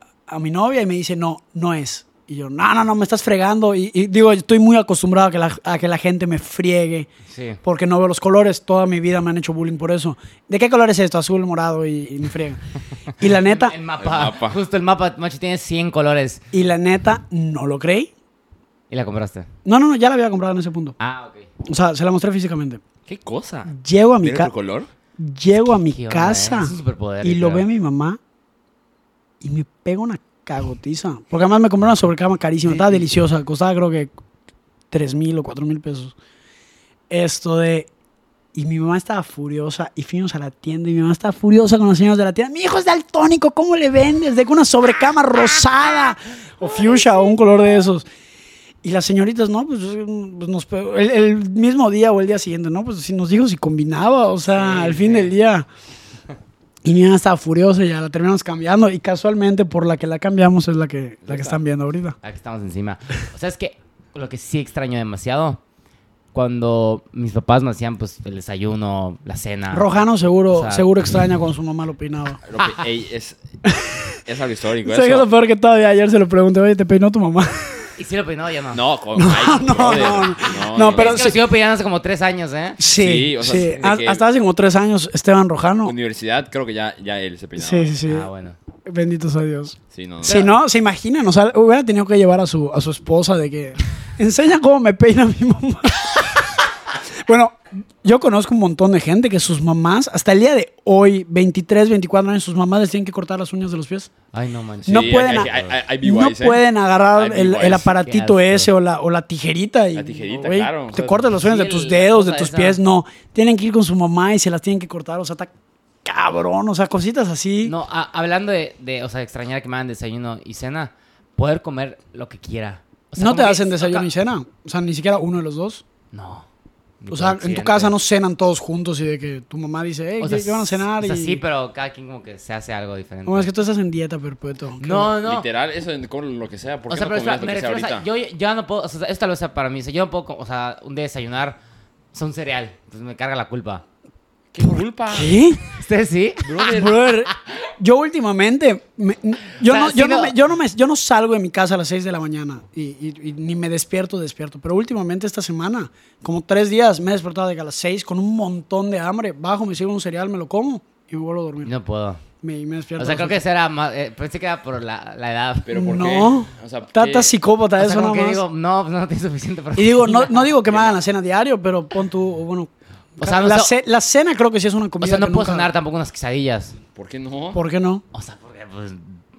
a mi novia y me dice, no, no es. Y yo, no, no, no, me estás fregando. Y, y digo, estoy muy acostumbrado a que, la, a que la gente me friegue Sí. porque no veo los colores. Toda mi vida me han hecho bullying por eso. ¿De qué color es esto? Azul, morado y, y me friegan. Y la neta... El mapa. El mapa. Justo el mapa, macho, tiene 100 colores. Y la neta, no lo creí. Y la compraste. No, no, no, ya la había comprado en ese punto. Ah, ok. O sea, se la mostré físicamente. ¿Qué cosa? Llego a mi ¿Tiene casa. otro color? Llego a mi qué onda, eh? casa Es un superpoder, y lo ve literal. mi mamá y me pega una cagotiza. Porque además me compré una sobrecama carísima, estaba deliciosa, costaba creo que 3 mil o 4 mil pesos. Esto de... Y mi mamá estaba furiosa y fuimos a la tienda y mi mamá estaba furiosa con los señores de la tienda. Mi hijo es daltónico, ¿cómo le vendes? De que una sobrecama rosada o fuchsia o un color de esos. Y las señoritas, no, pues, eh, pues, nos, pe- el, el mismo día o el día siguiente, ¿no? Pues si nos dijo si combinaba, o sea, Sí, al fin sí. del día. Y mi mamá estaba furiosa y ya la terminamos cambiando. Y casualmente por la que la cambiamos es la que, la que están viendo ahorita. Aquí estamos encima. O sea, es que lo que sí extraño demasiado, cuando mis papás me hacían pues el desayuno, la cena. Rojano seguro, Ah. O sea- seguro extraña cuando su mamá lo peinaba. Lo que- ey, es, es algo histórico ¿Sabes qué es lo eso. peor que todavía ayer se lo pregunté? Oye, ¿te peinó tu mamá? Y si lo peinaba ya no. No, con- ay, no, brother. no, no, pero- Es que lo sigo peinando hace como tres años, ¿eh? Sí, Sí, o sea, sí. de Ha- que- Hasta hace como tres años, Esteban Rojano. Universidad, creo que ya, ya él se peinaba. Sí, sí, sí. Ah, bueno. Bendito sea Dios. Sí, no, no. Si no, se imaginan, o sea, hubiera tenido que llevar a su, a su esposa de que enseña cómo me peina mi mamá. bueno, yo conozco un montón de gente que sus mamás, hasta el día de hoy, 23, 24 años, sus mamás les tienen que cortar las uñas de los pies. Ay, no manches. Sí, no hay- pueden hay- a- hay- hay- hay No BYs, ¿eh? pueden agarrar Hay el, el BYs. aparatito Qué asco. ese o la, o la tijerita. Y, La tijerita, güey, claro, o Te sea, cortas las uñas sí, de tus la dedos, de cosa tus esa. pies. No, tienen que ir con su mamá y se las tienen que cortar. O sea, está cabrón. O sea, cositas así. No, a- hablando de, de, o sea, extrañar que me hagan desayuno y cena, poder comer lo que quiera. O sea, no como te que- hacen desayuno acá- y cena. O sea, ni siquiera uno de los dos. No. Ni O por sea, en tu accidente. casa no cenan todos juntos y de que tu mamá dice, hey, O sea, ¿qué van a cenar? O sea, y... sí, pero cada quien como que se hace algo diferente. Bueno, es que tú estás en dieta perpetua. creo. No, no. Literal, eso de comer lo que sea. ¿Por O qué sea, no pero espera, comías lo me que sea refiero, o sea, ahorita? yo yo no puedo, o sea, esto lo sea para mí, o sea, yo no puedo, co- o sea, un día desayunar, o sea, un cereal, entonces me carga la culpa. ¿Qué culpa? ¿Qué? ¿Ustedes sí? Brother, yo últimamente, me- yo, O sea, no, sí yo, no, lo- me- yo, no me- yo no salgo de mi casa a las 6 de la mañana y, y- y ni me despierto, despierto. Pero últimamente esta semana, como tres días, me he despertado de que a las 6 con un montón de hambre. Bajo, me sirvo un cereal, me lo como y me vuelvo a dormir. No puedo. Me, me despierto. O a sea, las creo que ocho. esa era más, eh, pensé que era por la, la edad. ¿Pero por No, qué? O sea, Está- ¿qué? está psicópata o sea, eso como nada que más. digo, no, pues, no tiene suficiente para Y digo, no, no digo que me hagan la cena diario, pero pon tu, o bueno, O sea, no la, sé- ce- la cena creo que sí es una O comida sea, no que puedo nunca- cenar tampoco unas quesadillas. ¿Por qué no? ¿Por qué no? O sea, porque pues,